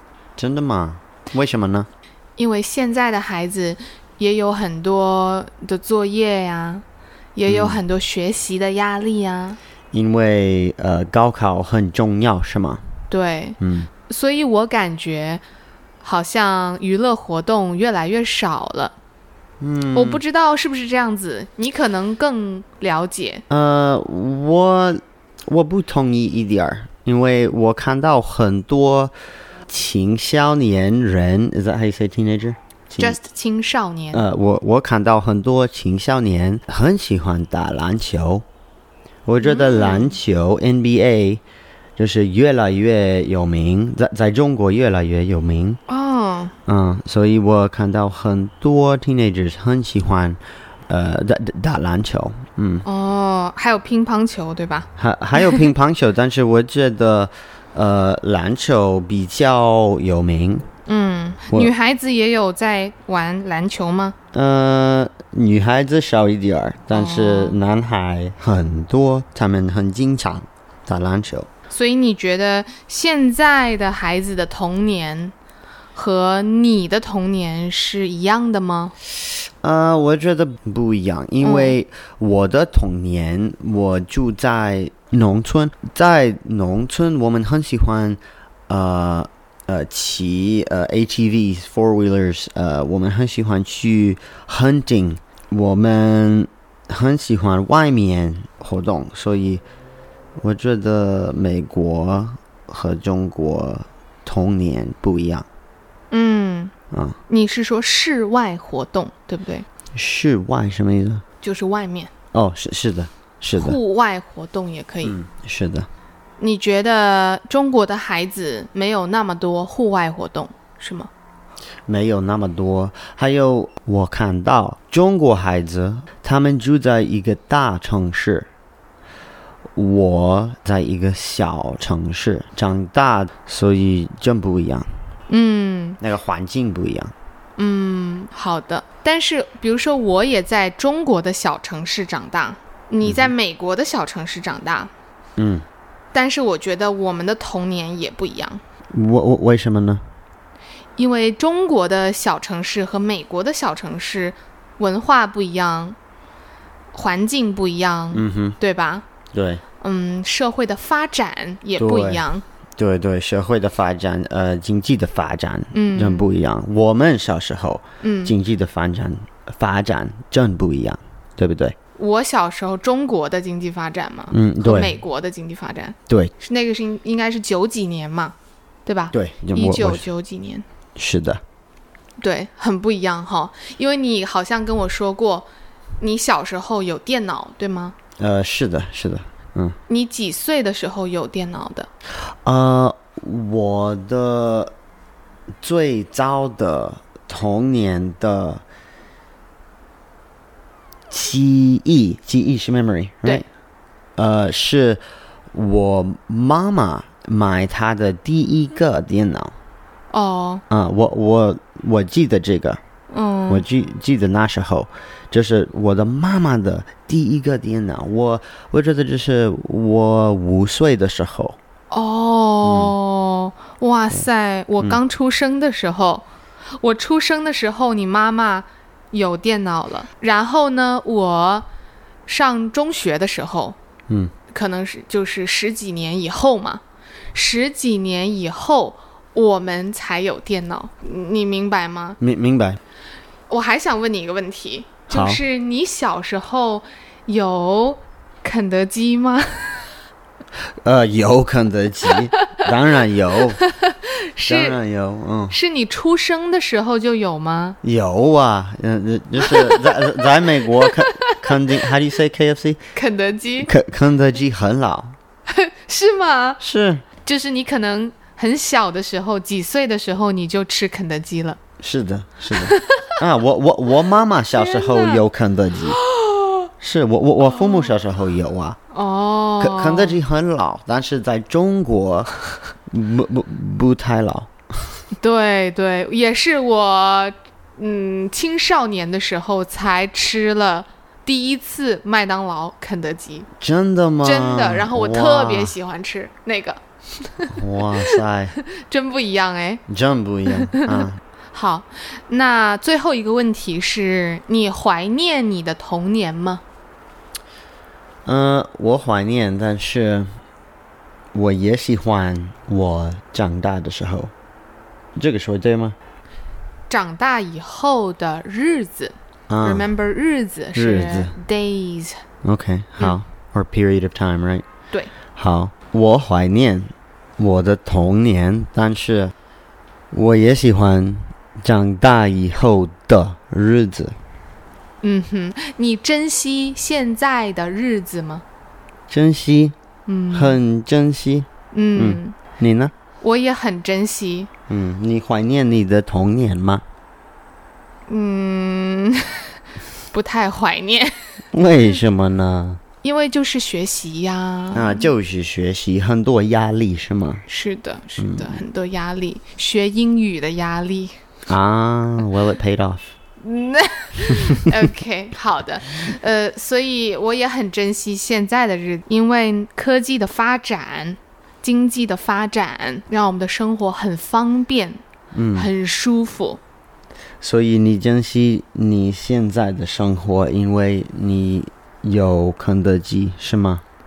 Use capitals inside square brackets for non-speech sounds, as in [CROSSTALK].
真的吗？为什么呢？因为现在的孩子也有很多的作业呀，也有嗯很多学习的压力呀，因为呃，高考很重要是吗？对。嗯，所以我感觉好像娱乐活动越来越少了。嗯，我不知道是不是这样子，你可能更了解。呃，我我不同意一点儿，因为我看到很多青少年人，is that how you say teenager？青 Just 青少年，呃，我我看到很多青少年很喜欢打篮球，我觉得篮球、NBA 就是越来越有名，在在中国越来越有名。哦，嗯，所以我看到很多 teenagers 很喜欢，呃，打打打篮球。嗯，哦，还有乒乓球，对吧？还还有乒乓球，但是我觉得，呃，篮球比较有名。嗯，我女孩子也有在玩篮球吗？呃，女孩子少一点儿，但是哦男孩很多，他们很经常打篮球。所以你觉得现在的孩子的童年和你的童年是一样的吗？呃，我觉得不一样，因为我的童年我住在农村，在农村我们很喜欢，呃呃骑呃 ATVs four wheelers，呃我们很喜欢去 hunting，我们很喜欢外面活动，所以我觉得美国和中国童年不一样嗯，啊、你是说室外活动，对不对？室外什么意思？就是外面。哦，是是的，是的，户外活动也可以。嗯，是的。你觉得中国的孩子没有那么多户外活动是吗？没有那么多。还有，我看到中国孩子他们住在一个大城市，我在一个小城市长大，所以真不一样，嗯那个环境不一样。嗯，好的。但是比如说，我也在中国的小城市长大，你在美国的小城市长大，嗯，但是我觉得我们的童年也不一样。我我为什么呢？因为中国的小城市和美国的小城市文化不一样，环境不一样，嗯哼，对吧？对嗯，社会的发展也不对一样。对对，社会的发展，呃，经济的发展嗯，真不一样。我们小时候嗯，经济的发展发展真不一样，对不对？我小时候中国的经济发展嘛，嗯，和对美国的经济发展对是那个是应应该是九几年嘛，对吧？对，一我九我九几年，是的。对，很不一样哈。因为你好像跟我说过，你小时候有电脑对吗？呃，是的，是的，你几岁的时候有电脑的？呃，我的最早的童年的记忆，记忆是 memory，对 right？呃，是我妈妈买她的第一个电脑哦，啊、我我我记得这个，嗯，我记记得那时候，这是我的妈妈的第一个电脑，我我觉得这是我五岁的时候。哦，嗯哇塞！我刚出生的时候，我出生的时候，你妈妈有电脑了。然后呢，我上中学的时候，嗯，可能是就是十几年以后嘛，十几年以后我们才有电脑，你明白吗？明明白，我还想问你一个问题，就好是你小时候有肯德基吗？呃，有肯德 [LAUGHS] 基，当然有，当是然有，嗯，是你出生的时候就有吗？有啊，嗯，就是 [LAUGHS] 在在美国肯肯定，How do you say KFC？肯德基肯肯德基很老，是吗？是就是你可能很小的时候，几岁的时候你就吃肯德基了。是的，是的。 [LAUGHS] 啊，我我我妈妈小时候天哪有肯德基，是我我我父母小时候有啊。哦，肯肯德基很老，但是在中国 [LAUGHS] 不不不太老。对对，也是我嗯青少年的时候才吃了第一次麦当劳、肯德基，真的吗？真的。然后我特别喜欢吃那个，哇。哇塞，真不一样哎。真不一样 [LAUGHS] 啊！好，那最后一个问题是你怀念你的童年吗？嗯、我怀念，但是我也喜欢我长大的时候。这个说对吗？长大以后的日子、啊 r e m e m b e r 日子日是子 days， ，OK，好、o r period of time，right？嗯对，好，我怀念我的童年，但是我也喜欢长大以后的日子。嗯哼，你珍惜现在的日子吗？珍惜，嗯很珍惜。嗯，你呢？我也很珍惜。嗯，你怀念你的童年吗？嗯，不太怀念， [LAUGHS] 为什么呢？因为就是学习呀。啊，就是学习很多压力是吗？是的，是的，很多压力，学英语的压力。 [LAUGHS] 啊，Well it paid off。嗯，OK，好的，呃，所以我也很珍惜现在的日子，因为科技的发展、经济的发展，让我们的生活很方便，嗯，很舒服。 [LAUGHS] 所以你珍惜你现在的生活，因为你有肯德基是吗？